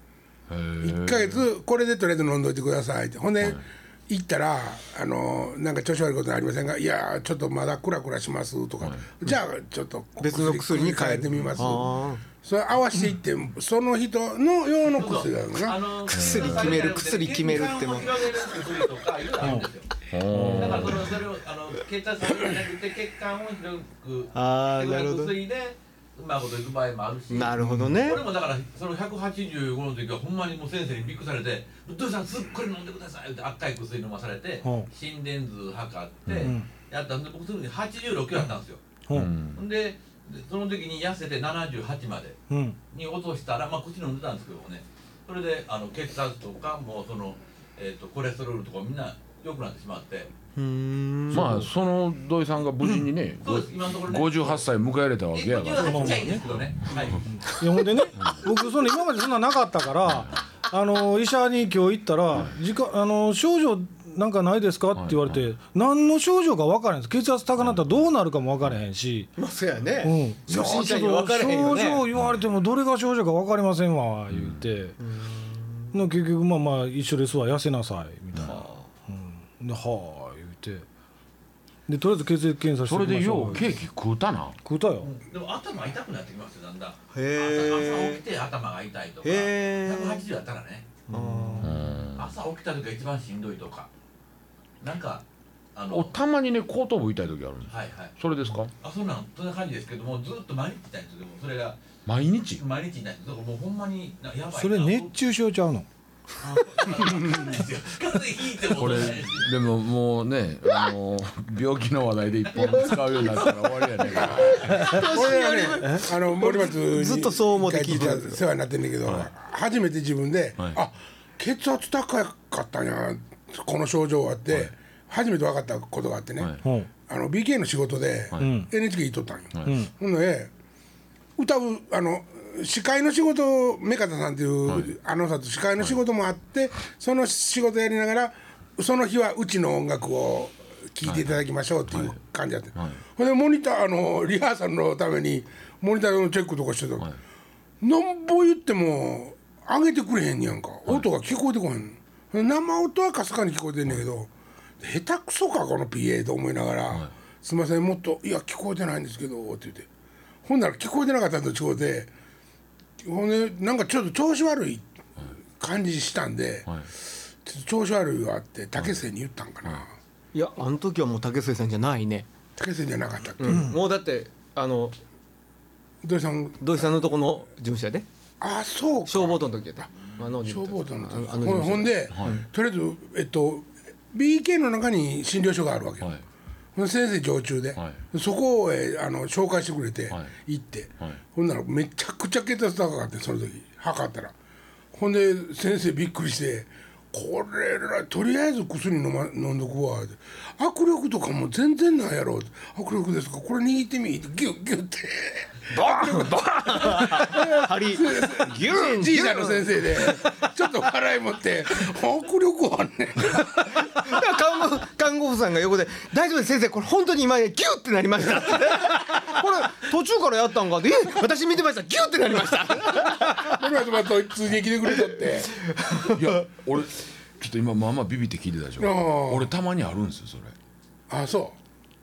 え1ヶ月これでとりあえず飲んどいてくださいってほんで、行ったら「あのなんか調子悪いことありませんかいやーちょっとまだクラクラします」とか、じゃあちょっと別の薬に変えるえてみます」あそれ合わせていって、その人の用の薬だよなの薬決める薬決めるっても血管を広げる薬とかいうのあるんですよだからそれをそれをあの血圧じゃなくて血管を広くあーしてくれなるほど薬でうまいこといく場合もあるしーなるほどね俺もだからその185の時はほんまにもう先生にびっくりされて「土井さんすっごい飲んでください」って赤い薬飲まされてほう心電図測ってやったんで僕その時86キロやったんですようんほんででその時に痩せて78までうんに落としたらまあ口飲んでたんですけどもねそれであの血圧とかもうその、えー、とコレステロールとかみんな良くなってしまってうーんまあその土井さんが無事にね、そうです今のところね58歳迎えれたわけやから58ちゃいいですけどねはいいやほんでね僕その今までそんななかったからあの医者に今日行ったら「時間あの症状なんかないですか?」って言われて、何の症状か分からへんです血圧高なったらどうなるかも分からへんし、まあそうやうんね初心者に分からへんよね症状言われてもどれが症状か分かりませんわ言って、の結局まあまあ一緒ですわ痩せなさいみたいな、うん、で「はあ」言ってでとりあえず血液検査してそれできましょようケーキ食うたな食うたよ、でも頭痛くなってきますよだんだん朝朝起へきて頭が痛いとかへー180だったらねえ朝起きた時が一番しんどいとかなんかあのおはいたまにね後頭部痛い時あるんですはいそれですかあそんなんそんな感じですけどもずっと毎日痛いんですよでもそれが毎日毎日痛いんですだからもうほんまになやばいなそれ熱中症ちゃうの あ分かんないですよ風邪ひいてもこれそうですでももうね、あの病気の話題で一本使うようになったら終わりやねんから俺はねあの森松にずっとそう思って聞いてるんです世よ話になってんだけど、初めて自分で、はいあ血圧高かったんやこの症状はって、初めて分かったことがあってね、はいうんあの BK の仕事で NHK 行っとったんよ、ほんで歌うあの司会の仕事目方さんっていうアナウンサーと司会の仕事もあって、その仕事やりながらその日はうちの音楽を聴いていただきましょうっていう感じやって、ほんでモニターあのリハーサルのためにモニターのチェックとかしてた、なんぼ言っても上げてくれへんねやんか、音が聞こえてこへんの生音はかすかに聞こえてんねんけど、下手くそかこの PA と思いながら「すいませんもっといや聞こえてないんですけど」って言ってほんなら聞こえてなかったと違うてほんでなんかちょっと調子悪い感じしたんで、ちょっと調子悪いわって竹瀬に言ったんかな、いやあの時はもう竹末さんじゃないね竹瀬じゃなかったっけ、もうだってあの土井さん土井さんのとこの事務所やであそうか消防団の時やったあの消防団のあの時あほの事ん務所ほんで、とりあえずえっと BK の中に診療所があるわけよ、はいほんで先生常駐で、はそこへあの紹介してくれて、は行って、はいほんならめちゃくちゃ血圧高かったその時測ったらほんで先生びっくりして「これらとりあえず薬飲,、ま、飲んどくわ」って握力とかも全然ないやろ」って握力ですかこれ握ってみ」ってギュッギュッて。針ギューンじいちゃんの先生でちょっと笑い持って迫力あんねん看護看護婦さんが横で「大丈夫です先生これ本当に今ねギュッてなりま した」これ途中からやったんかって「え私見てましたギュッてなりました森松まと通に来てくれとっていや俺ちょっと今まあまあビビって聞いてたでしあーょ俺たまにあるんですよそれあそ